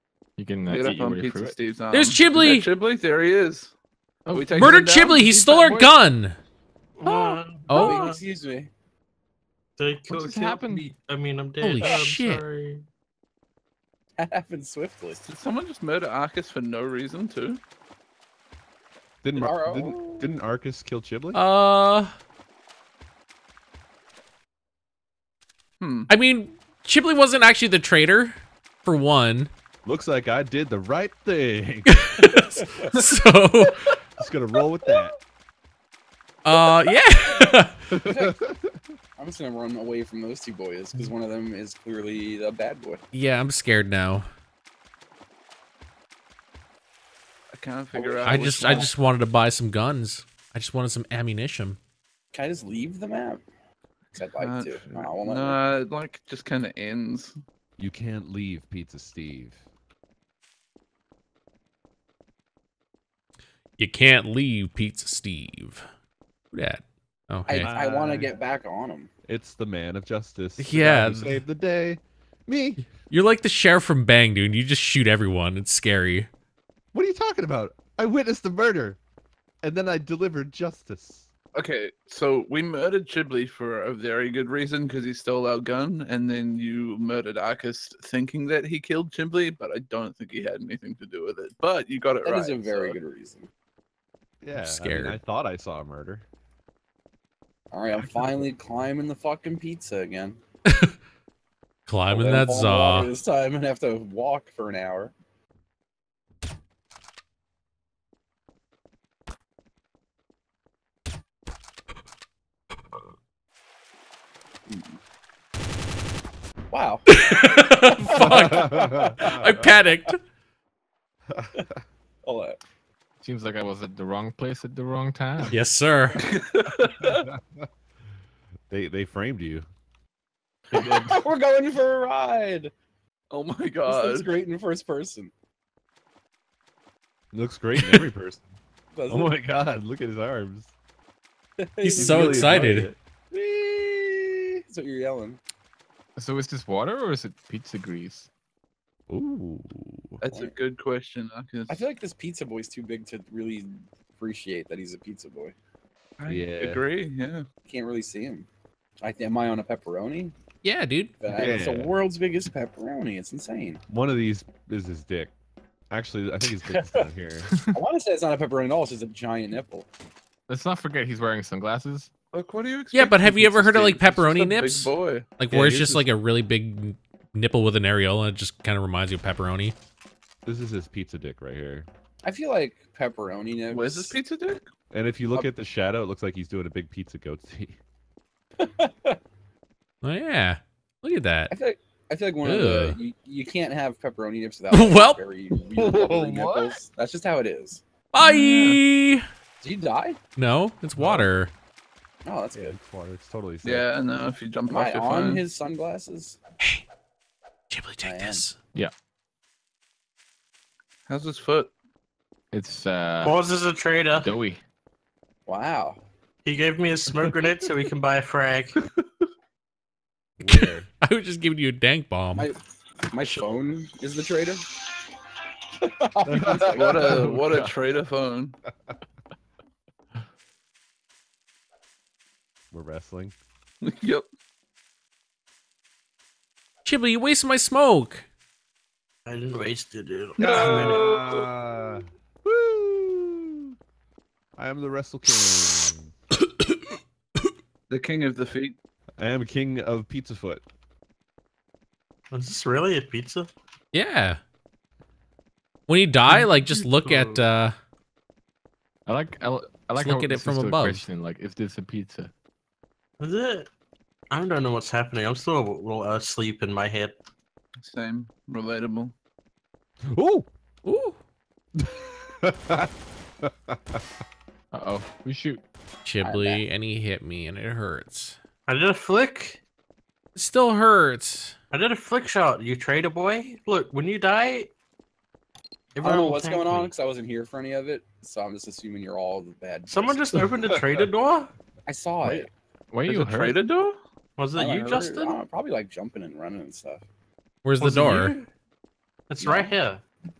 You can Get up on way Pizza through. Steve's arm. There's Is that Chiblee! Chiblee, there he is. Oh, we taking Murdered him down? Chiblee. He stole our gun. One. Oh. Wait, uh, excuse me. They What just happened? me. I mean, I'm dead. Holy Oh, I'm shit. sorry. That happened swiftly. Did someone just murder Arkas for no reason too? Didn't, Mar- Ar- didn't didn't Arkas kill Chiblee? Uh, Hmm. I mean, Chiblee wasn't actually the traitor, for one. Looks like I did the right thing. so, Just gonna roll with that. uh, yeah. I'm just gonna run away from those two boys because one of them is clearly the bad boy. yeah, I'm scared now. I can't figure out. I just, I just wanted to buy some guns. I just wanted some ammunition. Can I just leave the map? I'd like Uh, to. No, I won't let me. no, it like just kind of ends. You can't leave Pizza Steve. You can't leave Pizza Steve. Who that? I, Okay. I want to get back on him. It's the man of justice. Yeah. who saved the day. Me. You're like the sheriff from Bang, dude. You just shoot everyone. It's scary. What are you talking about? I witnessed the murder, and then I delivered justice. Okay, so we murdered Chiblee for a very good reason because he stole our gun, and then you murdered Arkas thinking that he killed Chiblee, but I don't think he had anything to do with it. But you got it That right. is a very so- good reason. Yeah, I, scared. mean, I thought I saw a murder. All right, I'm finally climbing the fucking pizza again. Climbing that fall in the water zaw. This time and have to walk for an hour. Wow. Fuck. I panicked. Hold on. Seems like I was at the wrong place at the wrong time. Yes, sir. they they framed you. We're going for a ride. Oh my This looks great in first person. Looks great in every person. doesn't oh it? my god, look at his arms. He's so excited. Whee! That's what you're yelling. So is this water or is it pizza grease? Ooh. That's a good question, Arkas. I feel like this pizza boy's too big to really appreciate that he's a pizza boy. I Yeah. agree. Yeah. Can't really see him. I am I on a pepperoni? Yeah, dude. It's the world's biggest pepperoni. It's insane. One of these is his dick. Actually, I think his dick's down here. I want to say it's not a pepperoni at all. It's just a giant nipple. Let's not forget he's wearing sunglasses. Look, what do you expect? Yeah, but have you ever heard of, like, Steve? He's just pepperoni nips? Big boy. Like Yeah, where it's yours just like a really big nipple with an areola. It just kind of reminds you of pepperoni. This is his pizza dick right here. I feel like pepperoni nips. Where's this pizza dick? And if you look at the shadow, it looks like he's doing a big pizza goatee. Oh yeah, look at that. I feel like I feel like one of the you, you can't have pepperoni nips without Welp. very weird nipples. That's just how it is. Bye. Did you die? No, it's water. Oh, that's Yeah, good. it's water. It's totally safe. Yeah, no. If you jump Am off I your on phone, his sunglasses? Hey, Chiblee, I take am. Yeah. how's his foot? It's uh Pause as a trader. doughy. Wow. He gave me a smoke grenade so we can buy a frag. Where? I was just giving you a dank bomb. My my phone is the traitor. What a what a God. trader phone. We're wrestling. yep. Chiblee, you wasted my smoke. I didn't waste it. dude. Ah, woo! I am the Wrestle King. The king of the feet. I am king of Pizza Foot. Is this really a pizza? Yeah. When you die, like just look at. uh I like I, I like look how at it from is still a above. Question like, is this a pizza? Is it? I don't know what's happening. I'm still a little asleep in my head. Same. Relatable. Ooh! Ooh. Uh oh, we shoot. Chiblee, and he hit me, and it hurts. I did a flick. It still hurts. I did a flick shot. You trader boy. Look, when you die, I don't everyone know what's thank going on because I wasn't here for any of it, so I'm just assuming you're all the bad. Someone guys. just opened a trader door. I saw Wait, it. Why are you a hurt? trader door? Was I it you, heard- Justin? don't probably like jumping and running and stuff. Where's Was the door? you? It's No. right here.